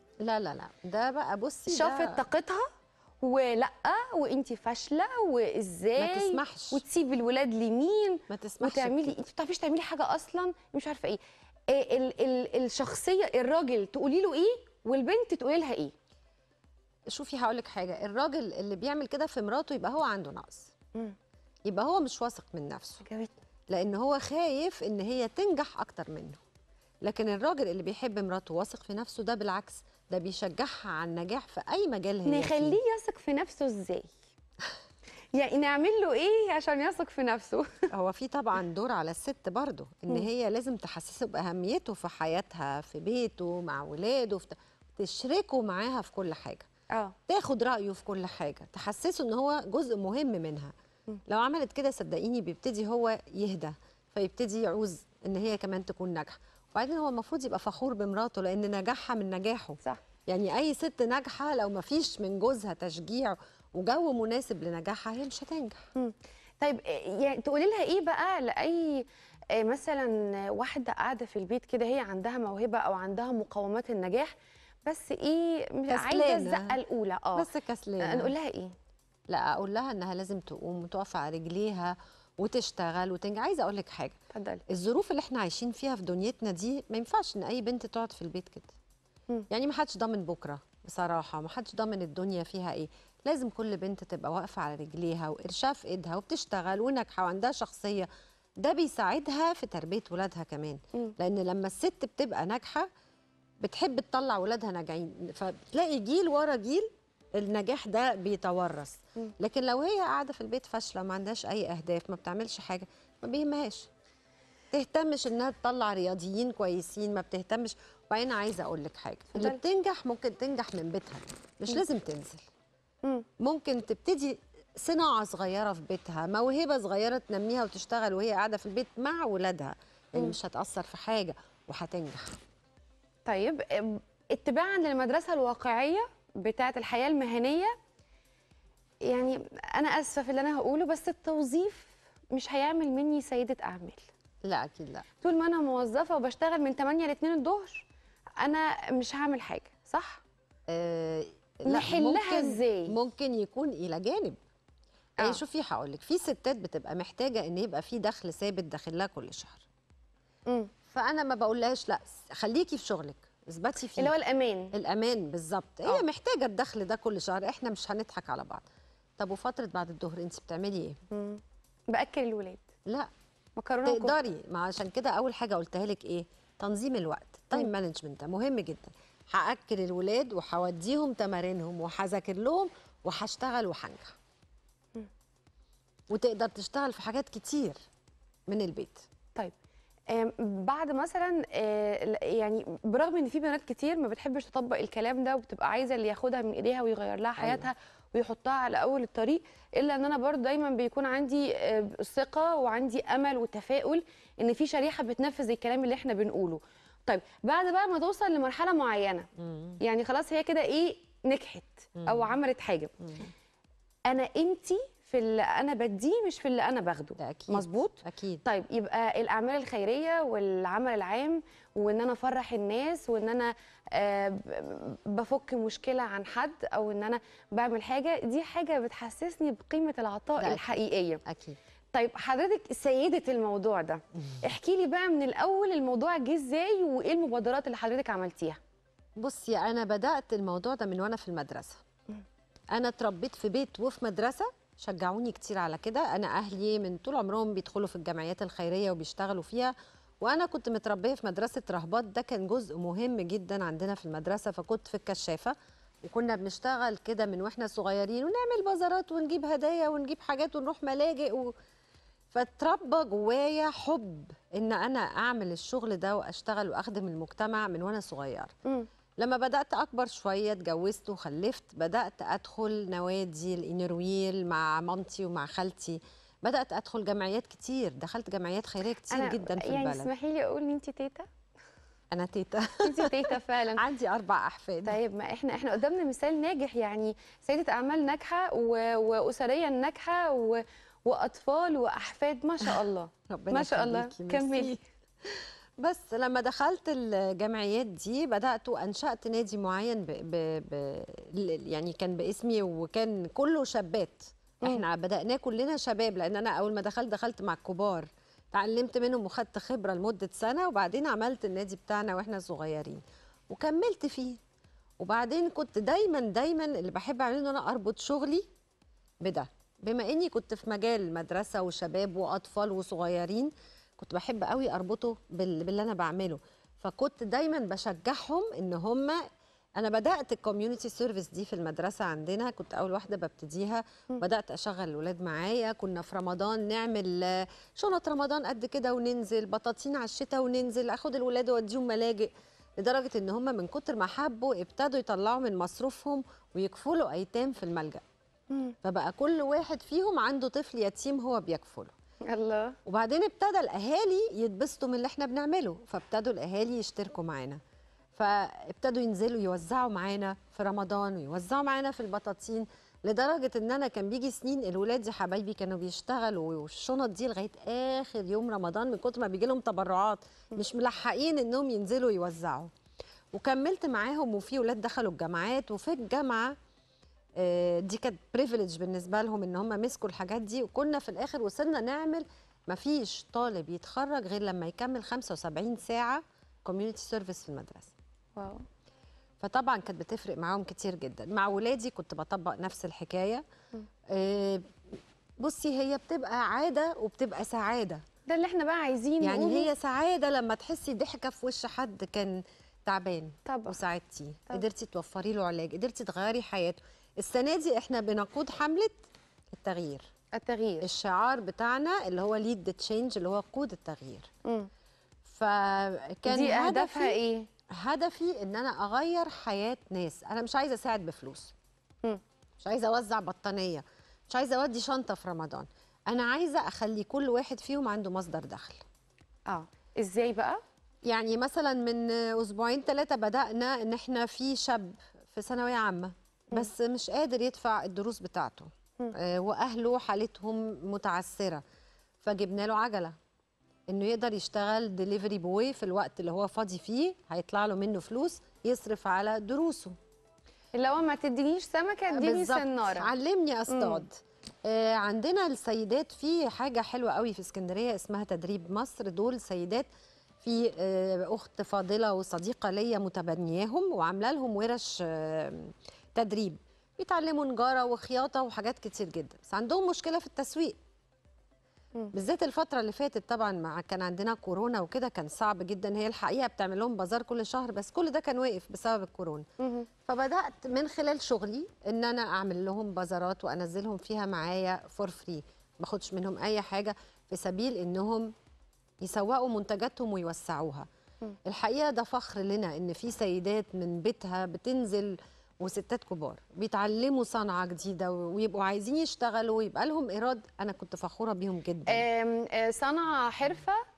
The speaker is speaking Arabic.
لا لا لا ده بقى بصي شافت طاقتها ولأ وانت فاشلة وإزاي؟ ما تسمحش. وتسيب الولاد لمين؟ ما تسمحش وتعملي. انت ما بتعرفيش تعملي حاجة أصلا؟ مش عارفة إيه. إيه ال ال الشخصية الراجل تقولي له إيه والبنت تقولي لها إيه؟ شوفي هقول لك حاجة. الراجل اللي بيعمل كده في مراته يبقى هو عنده نقص. يبقى هو مش واثق من نفسه. لأن هو خايف إن هي تنجح أكتر منه. لكن الراجل اللي بيحب مراته واثق في نفسه ده بالعكس ده بيشجعها على النجاح في أي مجال هي نخليه يثق في نفسه إزاي؟ يعني نعمل له إيه عشان يثق في نفسه؟ هو في طبعا دور على الست برضه إن هي لازم تحسسه بأهميته في حياتها في بيته مع ولاده في تشركه معاها في كل حاجة. آه. تاخد رأيه في كل حاجة تحسسه إن هو جزء مهم منها. لو عملت كده صدقيني بيبتدي هو يهدى فيبتدي يعوز إن هي كمان تكون ناجحة. وبعدين هو المفروض يبقى فخور بمراته لأن نجاحها من نجاحه. صح. يعني أي ست ناجحة لو ما فيش من جوزها تشجيع وجو مناسب لنجاحها هي مش هتنجح. مم. طيب يعني تقولي لها إيه بقى لأي إيه مثلا واحدة قاعدة في البيت كده هي عندها موهبة أو عندها مقومات النجاح بس إيه عايزة. الزقة الأولى. آه. بس كسلانة. نقول لها إيه؟ لا أقول لها إنها لازم تقوم وتقف على رجليها وتشتغل وتنجح عايزة أقول لك حاجة. اتفضلي. الظروف اللي إحنا عايشين فيها في دنيتنا دي ما ينفعش إن أي بنت تقعد في البيت كده. مم. يعني ما حدش ضامن بكرة بصراحة ما حدش ضامن الدنيا فيها إيه. لازم كل بنت تبقى واقفة على رجليها وقرشها في إيدها وبتشتغل وناجحة وعندها شخصية. ده بيساعدها في تربية ولادها كمان. مم. لأن لما الست بتبقى ناجحة بتحب تطلع ولادها ناجحين فبتلاقي جيل ورا جيل النجاح ده بيتورث. لكن لو هي قاعدة في البيت فاشلة ما عندهاش أي أهداف ما بتعملش حاجة ما بيهمهاش. تهتمش إنها تطلع رياضيين كويسين ما بتهتمش. وبعدين عايزة أقول لك حاجة اللي. بتنجح ممكن تنجح من بيتها. مش لازم تنزل. مم. ممكن تبتدي صناعة صغيرة في بيتها موهبة صغيرة تنميها وتشتغل وهي قاعدة في البيت مع ولادها. يعني. مش هتأثر في حاجة وهتنجح. طيب اتباعا للمدرسة الواقعية بتاعة الحياة المهنية يعني أنا آسفة في اللي أنا هقوله بس التوظيف مش هيعمل مني سيدة أعمال لا أكيد لا طول ما أنا موظفة وبشتغل من 8 ل 2 الظهر أنا مش هعمل حاجة صح لا نحلها ممكن إزاي؟ ممكن يكون إلى جانب آه. يعني شوفي هقول لك في ستات بتبقى محتاجة إن يبقى في دخل ثابت داخل لها كل شهر مم. فأنا ما بقولهاش لا خليكي في شغلك اثبتي فيه. اللي هو الأمان. الأمان بالظبط. هي محتاجة الدخل ده كل شهر إحنا مش هنضحك على بعض. طب وفترة بعد الظهر انت بتعملي إيه؟ مم. بأكل الولاد. لا. مكرونة. تقدري ما عشان كده أول حاجة قلتها لك إيه؟ تنظيم الوقت التايم مم. مانجمنت ده مهم جدا. هأكل الولاد وهوديهم تمارينهم وهذاكر لهم وهشتغل وهنجح. وتقدر تشتغل في حاجات كتير من البيت. طيب. بعد مثلا آه، يعني برغم إن في بنات كتير ما بتحبش تطبق الكلام ده وبتبقى عايزة اللي ياخدها من إيديها ويغير لها حياتها ويحطها على أول الطريق إلا إن أنا برضه دايما بيكون عندي آه، ثقة وعندي أمل وتفاؤل إن في شريحة بتنفذ الكلام اللي إحنا بنقوله. طيب بعد بقى ما توصل لمرحلة معينة يعني خلاص هي كده إيه نجحت أو عملت حاجة. أنا قيمتي في اللي أنا بديه مش في اللي أنا باخده. ده أكيد مظبوط؟ أكيد. طيب يبقى الأعمال الخيرية والعمل العام وإن أنا أفرح الناس وإن أنا آه، بفك مشكلة عن حد أو إن أنا بعمل حاجة دي حاجة بتحسسني بقيمة العطاء أكيد. الحقيقية. أكيد. طيب حضرتك سيدة الموضوع ده احكي لي بقى من الأول الموضوع جه إزاي وإيه المبادرات اللي حضرتك عملتيها؟ بصي أنا بدأت الموضوع ده من وأنا في المدرسة. أنا اتربيت في بيت وفي مدرسة شجعوني كتير على كده. أنا أهلي من طول عمرهم بيدخلوا في الجمعيات الخيرية وبيشتغلوا فيها وأنا كنت متربية في مدرسة رهبات. ده كان جزء مهم جدا عندنا في المدرسة فكنت في الكشافة وكنا بنشتغل كده من وإحنا صغيرين ونعمل بازارات ونجيب هدايا ونجيب حاجات ونروح ملاجئ و... فاتربى جوايا حب إن أنا أعمل الشغل ده وأشتغل وأخدم المجتمع من وأنا صغيرة. لما بدأت أكبر شوية اتجوزت وخلفت بدأت أدخل نوادي الإنرويل مع مامتي ومع خالتي. بدأت أدخل جمعيات كتير دخلت جمعيات خيرية كتير أنا جدا في يعني البلد. اسمحي لي أقول إن انت تيتا؟ أنا تيتا. انت تيتا فعلا. عندي أربع أحفاد. طيب ما إحنا إحنا قدامنا مثال ناجح يعني. سيدة أعمال ناجحة و... واسريا ناجحة و... وأطفال وأحفاد ما شاء الله. ربنا ما شاء الله. كملي. بس لما دخلت الجمعيات دي بدأت وأنشأت نادي معين ب... ب... ب... يعني كان باسمي وكان كله شابات. إحنا بدأناه كلنا شباب لأن أنا أول ما دخلت دخلت مع الكبار. اتعلمت منهم وخدت خبرة لمدة سنة وبعدين عملت النادي بتاعنا وإحنا صغيرين. وكملت فيه. وبعدين كنت دايما دايما اللي بحب أعمله إن أنا أربط شغلي بده. بما إني كنت في مجال مدرسة وشباب وأطفال وصغيرين كنت بحب قوي اربطه بال- باللي أنا بعمله. فكنت دايما بشجعهم إن هم أنا بدأت الكوميونتي سيرفيس دي في المدرسة عندنا كنت أول واحدة ببتديها بدأت أشغل الولاد معايا. كنا في رمضان نعمل شنط رمضان قد كده وننزل بطاطين على الشتاء وننزل أخد الولاد واوديهم ملاجئ. لدرجة إن هم من كتر ما حبوا ابتدوا يطلعوا من مصروفهم ويكفلوا أيتام في الملجأ. مم. فبقى كل واحد فيهم عنده طفل يتيم هو بيكفله. الله. وبعدين ابتدى الأهالي يتبسطوا من اللي إحنا بنعمله فابتدوا الأهالي يشتركوا معانا. فابتدوا ينزلوا يوزعوا معانا في رمضان ويوزعوا معانا في البطاطين لدرجة إن أنا كان بيجي سنين الولاد يا حبايبي كانوا بيشتغلوا والشنط دي لغاية آخر يوم رمضان من كتر ما بيجي لهم تبرعات مش ملحقين إنهم ينزلوا يوزعوا. وكملت معاهم وفي ولاد دخلوا الجامعات وفي الجامعة دي كانت بريفليج بالنسبة لهم إن هم مسكوا الحاجات دي وكنا في الآخر وصلنا نعمل ما فيش طالب يتخرج غير لما يكمل 75 ساعة كوميونتي سيرفيس في المدرسة. واو. فطبعا كانت بتفرق معاهم كتير جدا. مع ولادي كنت بطبق نفس الحكاية. آه، بصي هي بتبقى عادة وبتبقى سعادة. ده اللي إحنا بقى عايزين يعني. هي سعادة لما تحسي ضحكة في وش حد كان تعبان طبعا. وساعدتيه. قدرتي توفري له علاج قدرتي تغيري حياته. السنة دي إحنا بنقود حملة التغيير. التغيير. الشعار بتاعنا اللي هو ليد ذا تشينج اللي هو قود التغيير. فكان دي أهدافها إيه؟ هدفي إن أنا أغير حياة ناس. أنا مش عايزة أساعد بفلوس. مم. مش عايزة أوزع بطانية. مش عايزة أودي شنطة في رمضان. أنا عايزة أخلي كل واحد فيهم عنده مصدر دخل. آه. إزاي بقى؟ يعني مثلا من أسبوعين ثلاثة بدأنا إن إحنا في شاب في ثانوية عامة. بس مش قادر يدفع الدروس بتاعته. آه، وأهله حالتهم متعثره فجبنا له عجلة. إنه يقدر يشتغل ديليفري بوي في الوقت اللي هو فاضي فيه هيطلع له منه فلوس يصرف على دروسه. اللي هو ما تدينيش سمكة اديني بالظبط. سنارة. علمني أصطاد. آه عندنا السيدات في حاجة حلوة قوي في اسكندرية اسمها تدريب مصر. دول سيدات في آه أخت فاضلة وصديقة ليا متبنياهم وعاملة لهم ورش آه تدريب بيتعلموا نجارة وخياطة وحاجات كتير جدا بس عندهم مشكلة في التسويق. بالذات الفترة اللي فاتت طبعا مع كان عندنا كورونا وكده كان صعب جدا هي الحقيقة بتعمل لهم بازار كل شهر بس كل ده كان واقف بسبب الكورونا. فبدأت من خلال شغلي إن أنا أعمل لهم بازارات وأنزلهم فيها معايا فور فري ما باخدش منهم أي حاجة في سبيل إنهم يسوقوا منتجاتهم ويوسعوها. الحقيقة ده فخر لنا إن في سيدات من بيتها بتنزل وستات كبار بيتعلموا صنعة جديدة ويبقوا عايزين يشتغلوا ويبقى لهم إيراد. أنا كنت فخورة بيهم جدا. آه، صنعة حرفة.